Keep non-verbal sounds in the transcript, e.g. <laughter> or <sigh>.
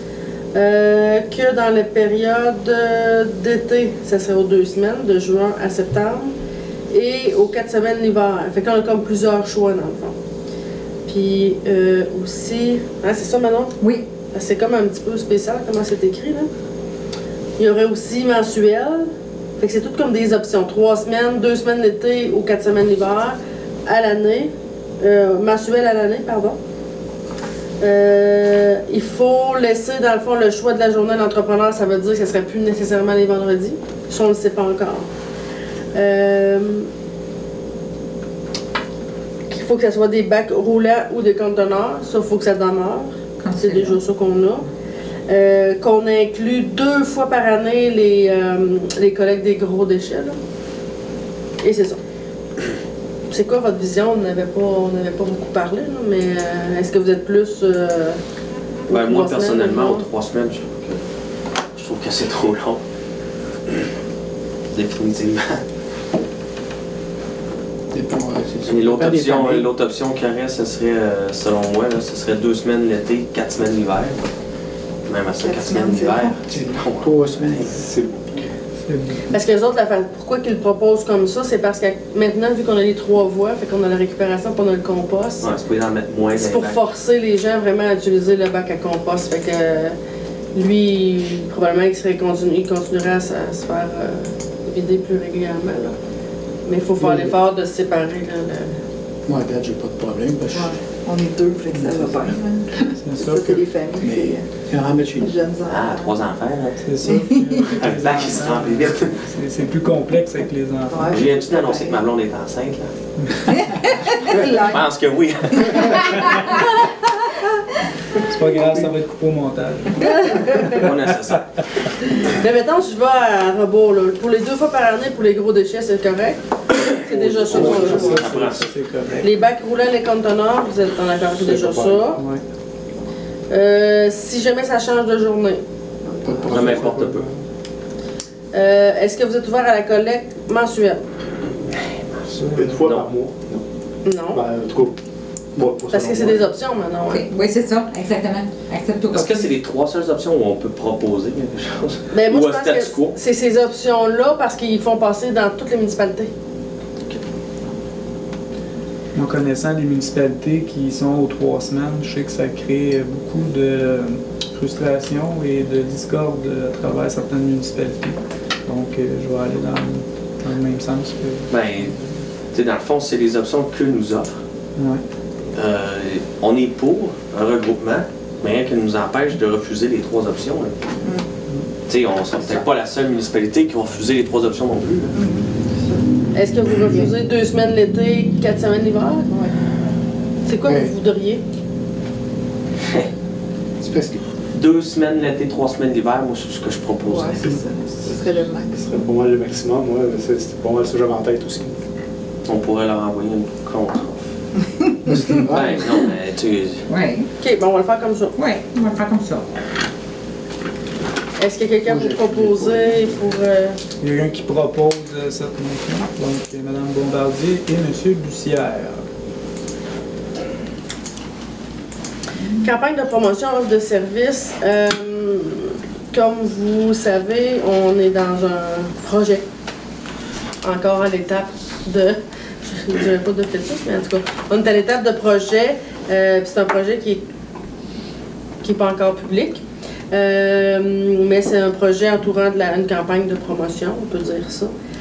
Euh, que dans les périodes euh, d'été, ça serait aux deux semaines, de juin à septembre. Et aux quatre semaines l'hiver. Fait qu'on a comme plusieurs choix dans le fond. Puis euh, aussi. Hein, c'est ça Manon? Oui, C'est comme un petit peu spécial comment c'est écrit là. Il y aurait aussi mensuel. Fait que c'est tout comme des options. Trois semaines, deux semaines l'été ou quatre semaines l'hiver à l'année. Euh, mensuel à l'année, pardon. Euh, il faut laisser dans le fond le choix de la journée à l'entrepreneur. Ça veut dire que ce serait plus nécessairement les vendredis. Ça, on ne le sait pas encore. Euh, il faut que ce soit des bacs roulants ou des conteneurs. Ça, il faut que ça demeure. C'est déjà ça qu'on a. Euh, qu'on inclut deux fois par année les, euh, les collectes des gros déchets. là. Et c'est ça. C'est quoi votre vision? On n'avait pas, on n'avait pas beaucoup parlé, là, mais euh, est-ce que vous êtes plus. euh, Ben, moi, personnellement, semaines, aux trois semaines, je trouve que, je trouve que c'est trop long. Définitivement. L'autre option, l'autre option qu'il y aurait, ce serait, selon moi, là, ce serait deux semaines l'été, quatre semaines l'hiver. Même à ça, Quatre semaines c'est trois. C'est Parce que les autres, la fa- pourquoi qu'ils le proposent comme ça, c'est parce que maintenant, vu qu'on a les trois voies, fait qu'on a la récupération puis on a le compost, Ouais, c'est pour c'est forcer les gens vraiment à utiliser le bac à compost. Fait que euh, lui, probablement qu'il serait continu, il continuerait à, se à se faire euh, vider plus régulièrement. là. Mais il faut faire Oui. l'effort de se séparer. là, le- Moi, à date, j'ai pas de problème parce que Ouais, on est deux, fait que ça va hein. C'est Ça, ça c'est que les familles, Mais- chez Ah, trois enfants, là. c'est ça. <laughs> Un bac qui se remplit vite. c'est- plus complexe avec les enfants. Ouais. Je viens juste d'annoncer que ma blonde est enceinte, <laughs> là? Je pense que oui. C'est pas grave, ça va être coupé au montage. Pas nécessaire. Mais mettons, je vais à rebours. Là. Pour les deux fois par année, pour les gros déchets, c'est correct. C'est déjà ça. Les bacs roulants, les conteneurs, vous êtes en accord, c'est déjà ça. Ouais. Euh, si jamais ça change de journée, Ça m'importe peu. euh, est-ce que vous êtes ouvert à la collecte mensuelle? une fois Non. par mois. Non. Ben, en tout cas, moi, pour Parce que c'est des options maintenant. Oui, oui, c'est ça, exactement. Accepte Est-ce que c'est les trois seules options où on peut proposer quelque chose? Ben, moi, Ou je à pense statu quo? que c'est ces options-là parce qu'ils font passer dans toutes les municipalités. En connaissant les municipalités qui sont aux trois semaines, je sais que ça crée beaucoup de frustration et de discorde à travers certaines municipalités. Donc, euh, je vais aller dans, dans le même sens que. Ben, tu sais, dans le fond, c'est les options que nous offre. Ouais. euh, on est pour un regroupement, mais rien qui nous empêche de refuser les trois options. là. Sais, on ne sera peut-être pas la seule municipalité qui va refuser les trois options non plus. là. Est-ce que vous refusez deux semaines l'été, quatre semaines l'hiver? Ouais. C'est quoi Ouais. que vous voudriez? <laughs> C'est parce que Deux semaines l'été, trois semaines l'hiver, moi, c'est ce que je propose. Ouais, c'est ça. Ce serait le max. Ce serait pour moi le maximum. Moi, c'est c'est pour moi ça que j'avais en tête aussi. On pourrait leur envoyer une contre. Ben vrai. non, mais tu Oui, Ok, bon, on va le faire comme ça. oui, on va le faire comme ça. Est-ce que quelqu'un vous proposer pour. euh, Il y a quelqu'un qui propose cette. Donc, Mme Bombardier et M. Bussière. Campagne de promotion offre de service. Euh, comme vous savez, on est dans un projet. Encore à l'étape de. Je ne dirais pas de fétiche, mais en tout cas, on est à l'étape de projet. Euh, c'est un projet qui est, qui pas encore public. Euh, mais c'est un projet entourant de la, une campagne de promotion, on peut dire ça.